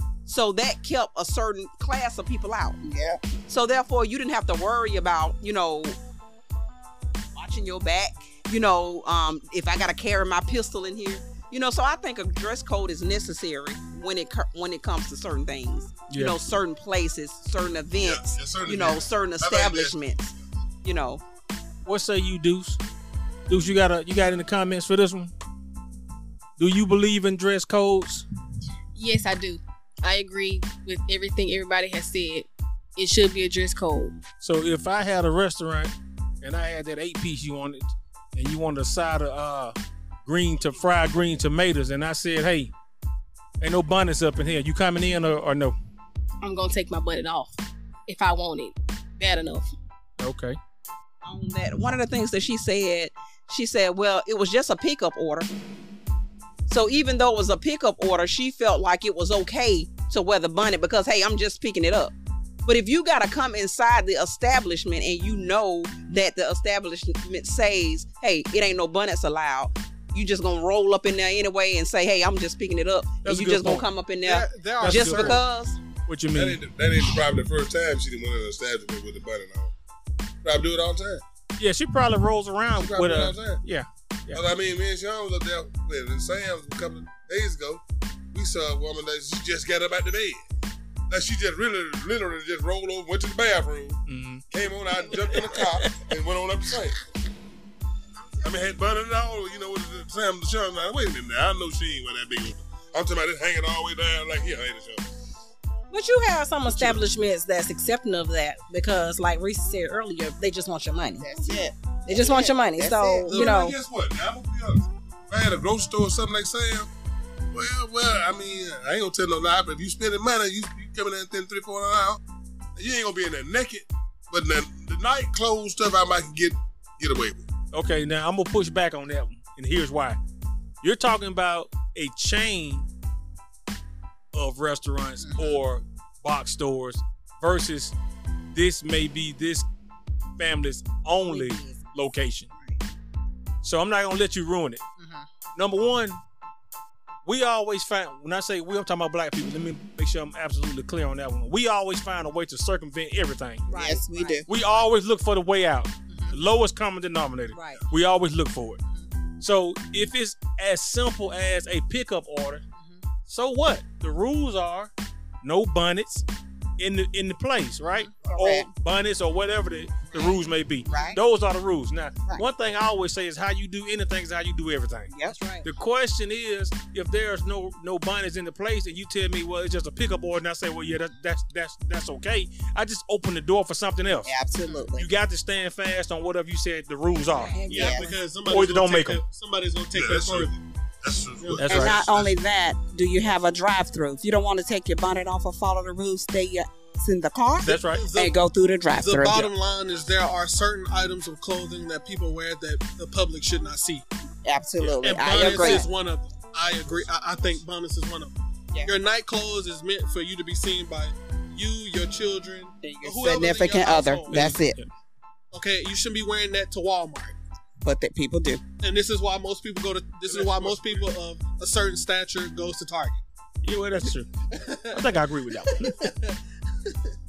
So that kept a certain class of people out. Yeah. So therefore, you didn't have to worry about, you know, watching your back. You know, um, if I gotta carry my pistol in here, you know. So I think a dress code is necessary when it cur- when it comes to certain things. You Yeah. know, certain places, certain events. yes, sir, you know, yeah. certain think that- establishments. You know, What say you, Deuce? Deuce, you got a you got in the comments for this one. Do you believe in dress codes? Yes, I do. I agree with everything everybody has said. It should be a dress code. So if I had a restaurant and I had that eight piece you wanted, and you wanted a side of uh, green to fried green tomatoes, and I said, "Hey, ain't no bonnets up in here. You coming in or, or no?" I'm gonna take my button off if I want it bad enough. Okay. on that, one of the things that she said, she said, well, it was just a pickup order. So even though it was a pickup order, she felt like it was okay to wear the bonnet because, hey, I'm just picking it up. But if you got to come inside the establishment and you know that the establishment says, hey, it ain't no bonnets allowed, you just going to roll up in there anyway and say, hey, I'm just picking it up. That's a and you good just going point. to come up in there There, there are That's just a good certain- because. What you That mean? ain't, the- that ain't probably the first time she didn't went in an establishment with the button on. Probably do it all the time. Yeah, she probably rolls around She probably with do it all a the time. yeah. Yeah. But I mean, me and Sean was up there with it, and Sam's a couple of days ago. We saw a woman that she just got up out the bed. Now she just really, literally just rolled over, went to the bathroom, Mhm. came on out, jumped in the car, and went on up the sink. I mean, had bun it all, you know, with the Sam the Sean. Now, wait a minute, now, I know she ain't wear that big. one. I'm talking about it hanging all the way down like here, ain't it, But you have some establishments that's accepting of that because, like Reese said earlier, they just want your money. That's it. They just want your money. That's so Look, you know, man, guess what? Now, I'm gonna be honest. If I had a grocery store or something like Sam, well, well, I mean, I ain't gonna tell no lie, but if you spending money, you, you coming in thin three, four hundred hours, you ain't gonna be in there naked. But the, the night clothes stuff, I might can get get away with. Okay, now I'm gonna push back on that one, and here's why. You're talking about a chain of restaurants Mm-hmm. or box stores versus this may be this family's only location. So I'm not gonna let you ruin it. Mm-hmm. Number one, we always find when I say we, I'm talking about black people. Let me make sure I'm absolutely clear on that one. We always find a way to circumvent everything. Right, yes, we right, do. We always look for the way out, Mm-hmm. the lowest common denominator. Right. We always look for it. Mm-hmm. So if it's as simple as a pickup order, Mm-hmm. so what? The rules are no bonnets in the in the place, right? Correct. Or bonnets or whatever the, the rules may be. Right. Those are the rules. Now, Right. one thing I always say is how you do anything is how you do everything. Yep. That's right. The question is, if there's no no bonnets in the place, and you tell me, well, it's just a pickup order, and I say, well, yeah, that, that's that's that's okay. I just open the door for something else. Absolutely. You got to stand fast on whatever you said the rules are. Yeah, Yeah. because Or somebody's they gonna don't make take 'em. that- Somebody's gonna take Yeah, that that's true. further. That's just what. That's and right. not only that, do you have a drive-through? If you don't want to take your bonnet off or follow the rules, stay uh, in the car That's right. The- and go through the The drive-through. bottom line is there are certain items of clothing that people wear that the public should not see. Absolutely, And I bonnets agree. is one of them. I agree. I, I think bonnets is one of them. Yeah. Your night clothes is meant for you to be seen by you, your children, Your whoever's in your significant other. household. That's it. Okay, you shouldn't be wearing that to Walmart. But that people do. And this is why most people go to. This is why most people of a certain stature goes to Target. Yeah, well, that's true. I think I agree with that. One.